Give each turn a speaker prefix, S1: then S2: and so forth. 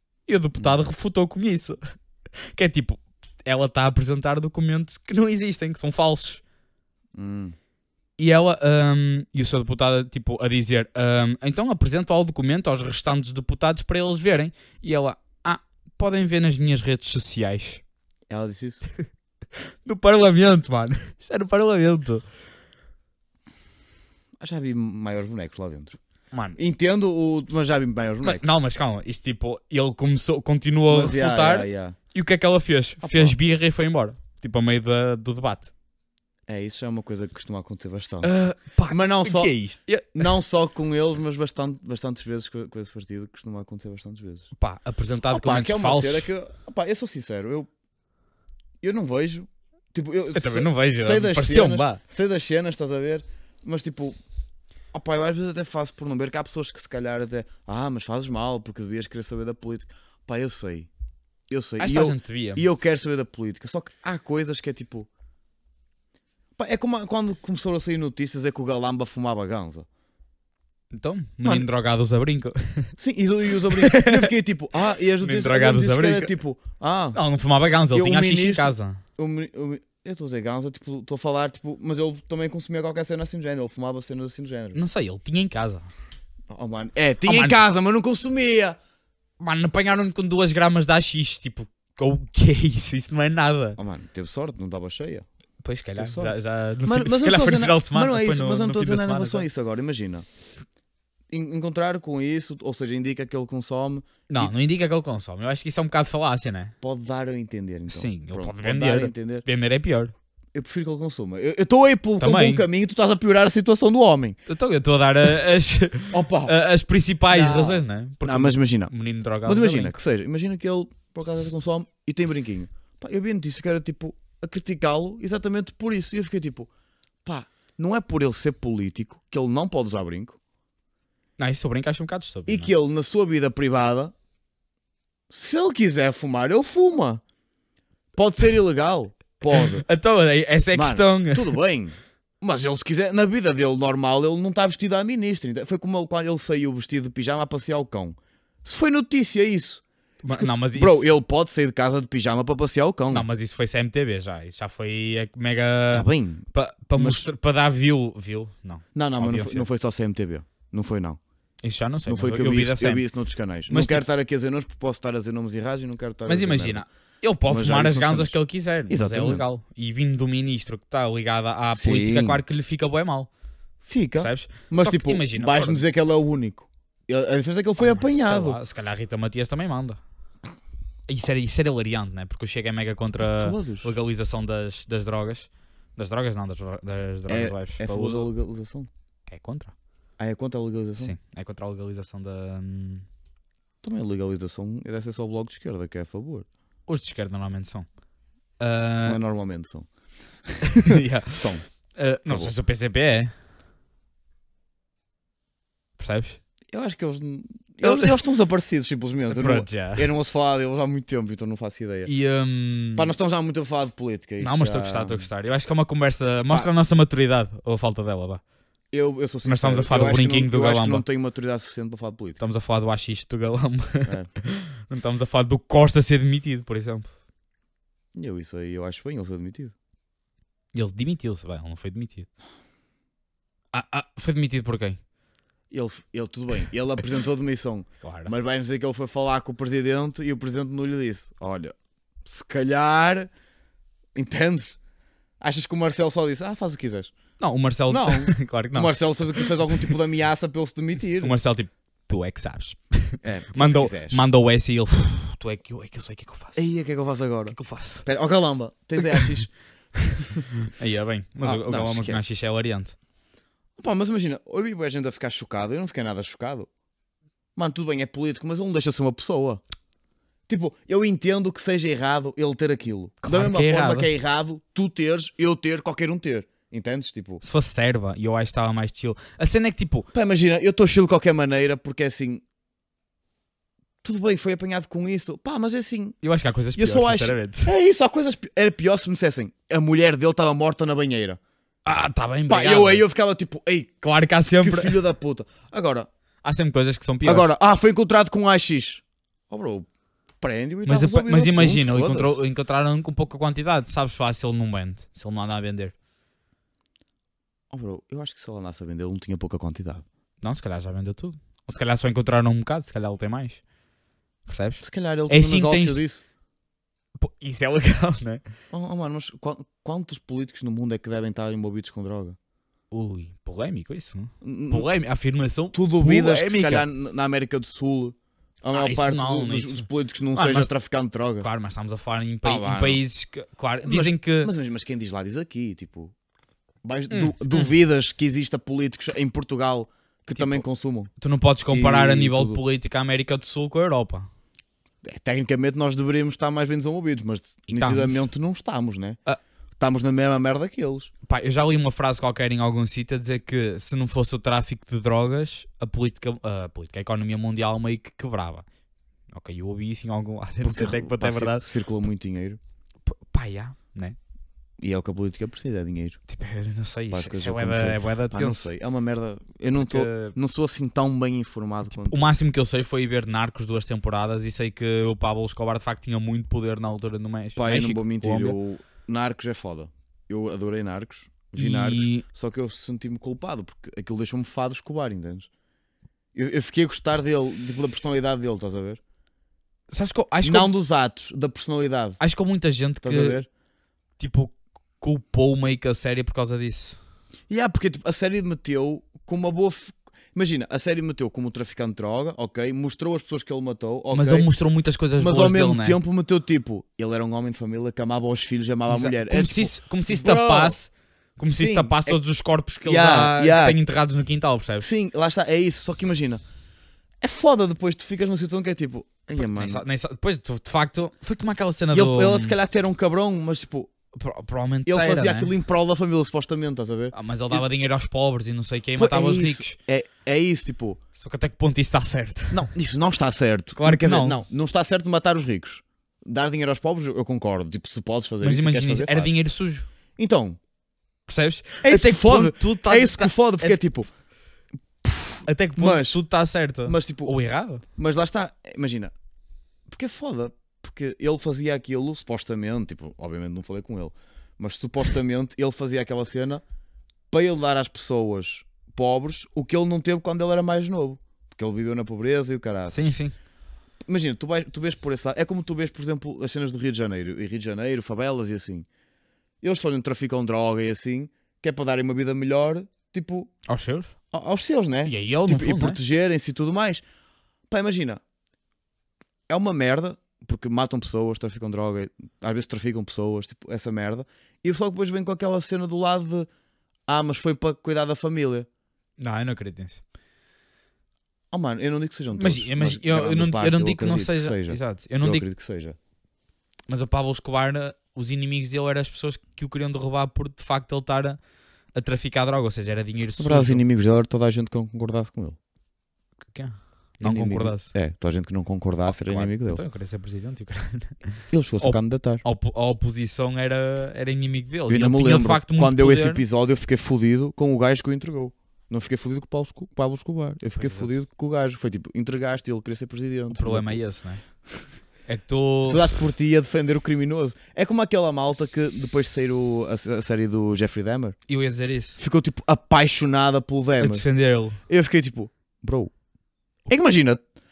S1: E o deputado
S2: Hum.
S1: refutou com isso. Que é tipo, ela está a apresentar documentos que não existem, que são falsos.
S2: Hum.
S1: E ela, hum, e o seu deputado, tipo, a dizer: hum, então apresento ao documento aos restantes deputados para eles verem. E ela, ah, podem ver nas minhas redes sociais.
S2: Ela disse isso.
S1: No Parlamento, mano. Isto é no Parlamento.
S2: Já vi maiores bonecos lá dentro.
S1: Mano.
S2: Entendo, o... mas já vi maiores
S1: Mas-
S2: bonecos.
S1: não, mas calma, isto tipo, ele começou, continuou
S2: Mas,
S1: a
S2: yeah,
S1: refutar
S2: yeah, yeah.
S1: e o que é que ela fez?
S2: Ah,
S1: fez
S2: pá.
S1: birra e foi embora. Tipo, a meio da- do debate.
S2: É, isso é uma coisa que costuma acontecer bastante.
S1: Ah, pá,
S2: mas não só,
S1: que é isto?
S2: Não só com eles, mas bastante, bastantes vezes com, com esse partido. Costuma acontecer bastantes vezes.
S1: Pá, apresentar
S2: Opa,
S1: documentos
S2: que é
S1: falsos.
S2: cena que eu, opa, eu sou sincero, eu, eu não vejo. Tipo, eu,
S1: Eu também
S2: sei,
S1: não vejo.
S2: sei das cenas. sei das cenas, estás a ver? Mas tipo, opa, eu às vezes até faço por não ver que há pessoas que se calhar até, ah, mas fazes mal porque devias querer saber da política. Pá, eu sei, eu sei. E eu,
S1: gente devia.
S2: e eu quero saber da política. Só que há coisas que é tipo. Pá, é como quando começou a sair notícias é que o Galamba fumava ganza.
S1: Então, menino drogado usa brinco.
S2: Sim, e, e os abrigos. E eu fiquei tipo, ah, e as notícias,
S1: dragados
S2: as notícias que era
S1: abriga.
S2: tipo, ah,
S1: Não, não fumava ganza, ele tinha a xixi em casa.
S2: o o eu estou a dizer ganza, tipo, estou a falar, tipo, mas ele também consumia qualquer cena assim do género, ele fumava cenas assim do género.
S1: Não sei, ele tinha em casa.
S2: Oh, mano. É, tinha
S1: Oh,
S2: em
S1: mano.
S2: casa, mas não consumia.
S1: Mano, apanharam-no com 2 gramas de AX. Tipo, o que é isso? Isso não é nada.
S2: Oh, mano, teve sorte, não estava cheia.
S1: Pois, se calhar.
S2: Teve sorte.
S1: Já, já, no
S2: Mano,
S1: fim,
S2: mas
S1: se
S2: eu
S1: calhar
S2: não
S1: foi
S2: estou a
S1: no final de semana.
S2: mas não é
S1: foi
S2: isso,
S1: no,
S2: mas eu não
S1: no
S2: estou a
S1: fim
S2: dizer
S1: da
S2: nada em
S1: semana,
S2: relação a isso agora, imagina. En- Encontrar com isso, ou seja, indica que ele consome,
S1: Não, não indica que ele consome. Eu acho que isso é um bocado falácia, né?
S2: pode dar a entender. Então.
S1: Sim, ele pode
S2: dar a
S1: vender.
S2: entender.
S1: Vender é pior.
S2: Eu prefiro que ele consuma. Eu estou aí pelo um
S1: Também.
S2: bom caminho e tu estás a piorar a situação do homem.
S1: Então eu estou a dar as, a- as principais
S2: Não.
S1: razões, né? Porque
S2: não, mas imagina.
S1: o menino drogado
S2: Mas
S1: usa
S2: imagina, que seja, imagina que ele por acaso consome e tem brinquinho. Pá, eu vi a notícia que era tipo a criticá-lo exatamente por isso. E eu fiquei tipo, pá, não é por ele ser político que ele não pode usar brinco
S1: Não, isso o brinco acho um bocado estúpido.
S2: e
S1: é?
S2: que ele na sua vida privada, se ele quiser fumar, ele fuma. Pode ser ilegal? Pode.
S1: Então, essa é a questão.
S2: Tudo bem. Mas ele, se quiser, na vida dele normal, ele não está vestido à ministra. Então, Foi como ele, quando ele saiu vestido de pijama a passear o cão. Se foi notícia isso.
S1: Ma- Não, mas isso,
S2: Bro, ele pode sair de casa de pijama para passear o cão.
S1: não, mas isso foi CMTV já. Isso já foi é, mega.
S2: Tá bem.
S1: Para
S2: Mas-
S1: mostrar- para dar view. View? Não.
S2: Não, não, mas não foi, não foi só CMTV. Não foi, não.
S1: Isso já não sei.
S2: não foi que eu,
S1: eu
S2: vi, isso, eu vi isso noutros canais.
S1: Mas
S2: não quero
S1: tipo-
S2: estar aqui a dizer nomes porque posso estar a dizer nomes errados e não quero estar
S1: Mas imagina,
S2: merda.
S1: ele pode
S2: Mas
S1: fumar as ganzas que ele quiser, mas é
S2: Exatamente.
S1: legal. E vindo do ministro que está ligado à
S2: Sim.
S1: política, claro que lhe fica bem mal.
S2: Fica.
S1: Percebes?
S2: Mas
S1: Só
S2: tipo,
S1: imagina,
S2: vais-me dizer que ele é o único. A diferença é que ele foi
S1: Sei
S2: apanhado.
S1: lá, se calhar a Rita Matias também manda. Isso era, isso era hilariante, né? Porque o Chega é mega contra a legalização das, das drogas. Das drogas não, das, das drogas
S2: É,
S1: leves.
S2: é a favor da legalização.
S1: É contra.
S2: Ah, é contra a legalização?
S1: Sim, é contra a legalização da. hum,
S2: Também a legalização deve ser só o bloco de esquerda que é a favor.
S1: Os de esquerda normalmente são.
S2: Não
S1: Ah,
S2: é normalmente são.
S1: yeah.
S2: São.
S1: Ah, não sei se o PCP é. Percebes?
S2: Eu acho que eles. Eles, eles estão desaparecidos, simplesmente. Eu não,
S1: Pronto, já.
S2: eu não ouço falar deles há muito tempo, então não faço ideia.
S1: E, hum,
S2: Pá, nós estamos já muito a falar de política.
S1: Não, mas estou a
S2: já-
S1: gostar, estou a gostar. Eu acho que é uma conversa. Mostra a nossa maturidade ou a falta dela, vá.
S2: Eu, eu sou sincero.
S1: Nós estamos a falar
S2: eu
S1: do brinquinho
S2: não,
S1: do
S2: Eu acho que
S1: Galamba.
S2: não tenho maturidade suficiente para falar de política.
S1: Estamos a falar do AX do Galamba.
S2: É.
S1: Não estamos a falar do Costa ser demitido, por exemplo.
S2: Eu, isso aí, eu acho bem ele ser demitido.
S1: Ele demitiu-se, bem, ele não foi demitido. Ah, ah, foi demitido por quem?
S2: Ele, ele, tudo bem, ele apresentou a demissão,
S1: Claro.
S2: mas vai dizer que ele foi falar com o presidente e o presidente não lhe disse: Olha, se calhar, entendes? Achas que o Marcelo só disse: Ah, faz o que quiseres?
S1: Não, o Marcelo.
S2: Não.
S1: claro que
S2: O
S1: não.
S2: Marcelo fez, algum tipo de ameaça para ele se demitir.
S1: O Marcelo, tipo, tu é que sabes.
S2: É, o
S1: Mandou, mandou essa e ele, tu é que eu, é que eu sei o que é que eu faço. O
S2: Aí, o que é que eu faço agora?
S1: que é que eu faço?
S2: Espera, ó Galamba, tens AX?
S1: Aí é bem, mas
S2: Ah,
S1: o, o
S2: não,
S1: Galamba com. AX é hilariante.
S2: Pá, mas imagina, eu vi a gente a ficar chocado, eu não fiquei nada chocado. Mano, tudo bem, é político, mas ele não deixa de ser uma pessoa. Tipo, eu entendo que seja errado ele ter aquilo. da
S1: Claro
S2: mesma
S1: que é
S2: forma
S1: errado.
S2: que é errado tu teres, eu ter, qualquer um ter. Entendes? Tipo,
S1: Se fosse serva, e eu acho que estava mais chill. A cena é que, tipo,
S2: pá, imagina, eu estou chill de qualquer maneira porque é assim. Tudo bem, foi apanhado com isso. Pá, mas é assim.
S1: eu acho que há coisas
S2: Eu
S1: piores,
S2: só acho-
S1: sinceramente.
S2: É isso, há coisas. pi- Era pior se me dissessem a mulher dele estava morta na banheira.
S1: Ah, está bem,
S2: Pá, eu aí eu ficava tipo, ei,
S1: Claro que há
S2: que
S1: sempre,
S2: filho da puta. Agora,
S1: há sempre coisas que são piores.
S2: agora, ah, foi encontrado com AX. Oh, bro, e
S1: mas, mas imagina, encontrou, encontraram com pouca quantidade. Sabes fácil, ele não vende. Se ele não anda a vender.
S2: Oh, bro, eu acho que se ele andasse a vender, ele não tinha pouca quantidade.
S1: Não, se calhar já vendeu tudo. Ou se calhar só encontraram um bocado, se calhar ele tem mais. Percebes?
S2: Se calhar ele
S1: É
S2: tinha
S1: assim
S2: um negócio
S1: tens-
S2: disso.
S1: Pô, isso é legal, né?
S2: Oh, oh, mano, mas qua- quantos políticos no mundo é que devem estar envolvidos com droga?
S1: Ui, polémico isso, não? Polémico, afirmação.
S2: Tu duvidas que se
S1: Polémica.
S2: calhar na América do Sul a maior
S1: Ah,
S2: parte
S1: não,
S2: do- dos, dos políticos não
S1: Ah,
S2: seja
S1: mas-
S2: traficante de droga?
S1: Claro, mas estamos a falar em, pa-
S2: Ah,
S1: em
S2: não.
S1: países que. Claro,
S2: Mas-
S1: dizem que.
S2: Mas, mas, mas quem diz lá diz aqui, tipo, vais-
S1: Hum,
S2: du- duvidas que exista políticos em Portugal que
S1: Tipo,
S2: também consumam?
S1: Tu não podes comparar a
S2: E
S1: nível de
S2: tudo.
S1: política a América do Sul com a Europa.
S2: É, Tecnicamente nós deveríamos estar mais bem desenvolvidos, mas
S1: E
S2: nitidamente não estamos, né?
S1: Ah.
S2: Estamos na mesma merda que eles.
S1: Pá, eu já li uma frase qualquer em algum sítio a dizer que se não fosse o tráfico de drogas, a política, a, política, a economia mundial meio que quebrava. Ok, eu ouvi isso em algum sei até que
S2: pá,
S1: é verdade.
S2: Circula muito dinheiro
S1: Pá, já, né?
S2: E é o que a política precisa, é dinheiro.
S1: Tipo, eu não sei,
S2: Pá,
S1: isso, é bué da-
S2: acontecerem.
S1: é bué
S2: Pá, não sei, é uma merda. Eu não, tô,
S1: Porque
S2: não sou assim tão bem informado quanto.
S1: O máximo que eu sei foi ver Narcos duas temporadas e sei que o Pablo Escobar de facto tinha muito poder na altura no México.
S2: Pá, eu não vou mentir, eu... Narcos é foda. Eu adorei Narcos, vi Narcos,
S1: E
S2: só que eu senti-me culpado porque aquilo deixou-me fado Escobar, entendes? Eu, eu fiquei a gostar dele, tipo, da personalidade dele, estás a ver?
S1: sabes que eu acho,
S2: não
S1: que,
S2: dos atos, da personalidade,
S1: acho que há muita gente
S2: estás a
S1: que
S2: ver?
S1: tipo culpou meio que a série por causa disso.
S2: E yeah, porque tipo, a série meteu com uma boa. f- Imagina, a série meteu como traficante de droga, ok? Mostrou as pessoas que ele matou?
S1: Mas ele mostrou muitas coisas
S2: Mas
S1: boas
S2: ao mesmo
S1: dele, né?
S2: tempo meteu tipo, ele era um homem de família que amava os filhos e amava
S1: Exa-
S2: a mulher.
S1: Como,
S2: É,
S1: se
S2: tipo,
S1: como se isso
S2: bro,
S1: tapasse, como se isso
S2: sim,
S1: tapasse
S2: é-
S1: todos os corpos que ele
S2: Yeah,
S1: já
S2: yeah.
S1: tem enterrados no quintal, percebes?
S2: Sim, lá está, é isso. Só que imagina, é foda depois tu ficas numa situação que é tipo,
S1: Nem
S2: mano.
S1: nem sa- depois, de facto, foi como aquela cena
S2: E ele,
S1: do.
S2: ele se calhar até era um cabrão, mas tipo,
S1: Pro- provavelmente
S2: ele fazia
S1: né?
S2: aquilo em prol da família, supostamente, estás a ver?
S1: Ah, mas ele dava dinheiro aos pobres e não sei quem, e matava
S2: é
S1: os
S2: isso.
S1: ricos.
S2: É, é isso, tipo,
S1: Só que até que ponto isso está certo?
S2: não, isso não está certo.
S1: Claro que
S2: Quer dizer,
S1: não.
S2: não, não está certo matar os ricos. Dar dinheiro aos pobres, eu concordo. Tipo, se podes fazer
S1: Mas
S2: isso, e queres
S1: imagina, era
S2: faz.
S1: dinheiro sujo,
S2: Então,
S1: percebes?
S2: é isso
S1: até
S2: que fode.
S1: tudo tá-
S2: É isso que
S1: tá-
S2: fode, porque
S1: é-
S2: é tipo,
S1: Até que ponto
S2: Mas-
S1: tudo está certo?
S2: mas tipo,
S1: Ou errado?
S2: mas lá está, imagina, Porque é foda. Porque ele fazia aquilo, supostamente, tipo, obviamente não falei com ele, mas supostamente ele fazia aquela cena para ele dar às pessoas pobres o que ele não teve quando ele era mais novo. Porque ele viveu na pobreza e o caralho.
S1: Sim, sim.
S2: Imagina, tu, vais, tu vês por esse lado. É como tu vês, por exemplo, as cenas do Rio de Janeiro. E Rio de Janeiro, favelas e assim. Eles fazem, traficam droga e assim, que é para darem uma vida melhor, tipo,
S1: Aos seus?
S2: aos seus, né?
S1: E aí ele,
S2: Tipo, e
S1: fundo, né?
S2: protegerem-se e tudo mais. Pá, imagina. É uma merda, porque matam pessoas, traficam droga, às vezes traficam pessoas, tipo, essa merda. E o pessoal depois vem com aquela cena do lado de ah, mas foi para cuidar da família.
S1: Não, eu não acredito nisso.
S2: Oh mano, eu não digo que sejam
S1: Mas,
S2: todos.
S1: mas, eu, eu não,
S2: parte
S1: eu não
S2: eu
S1: digo que não
S2: acredito
S1: seja. Exato. Eu não
S2: Eu
S1: digo,
S2: acredito que seja.
S1: mas o Pablo Escobar, os inimigos dele eram as pessoas que o queriam derrubar por de facto ele estar a, a traficar droga, ou seja, era dinheiro
S2: verdade, os
S1: sujo.
S2: inimigos dele era toda a gente que não concordasse com ele.
S1: Que é? Não
S2: Inimigo-
S1: concordasse.
S2: É, toda a gente que não concordasse era
S1: Claro.
S2: inimigo dele.
S1: Então eu queria ser presidente. e.
S2: Ele chegou-se a candidatar.
S1: A, op- a oposição era, era inimigo deles.
S2: Eu ainda
S1: ele
S2: me lembro, quando deu esse
S1: poder.
S2: episódio, eu fiquei fodido com o gajo que o entregou. Não fiquei fodido com o Pablo Escobar. Eu fiquei
S1: é.
S2: fodido com o gajo. Foi tipo, entregaste e ele queria ser presidente.
S1: O problema é esse, não é? É que tu.
S2: Tu daste por ti a defender o criminoso. É como aquela malta que depois de sair o- a, a série do Jeffrey Dahmer
S1: Eu ia dizer isso.
S2: ficou tipo apaixonada pelo
S1: A
S2: Dahmer.
S1: defender-lo.
S2: Eu fiquei tipo, bro. É que imagina,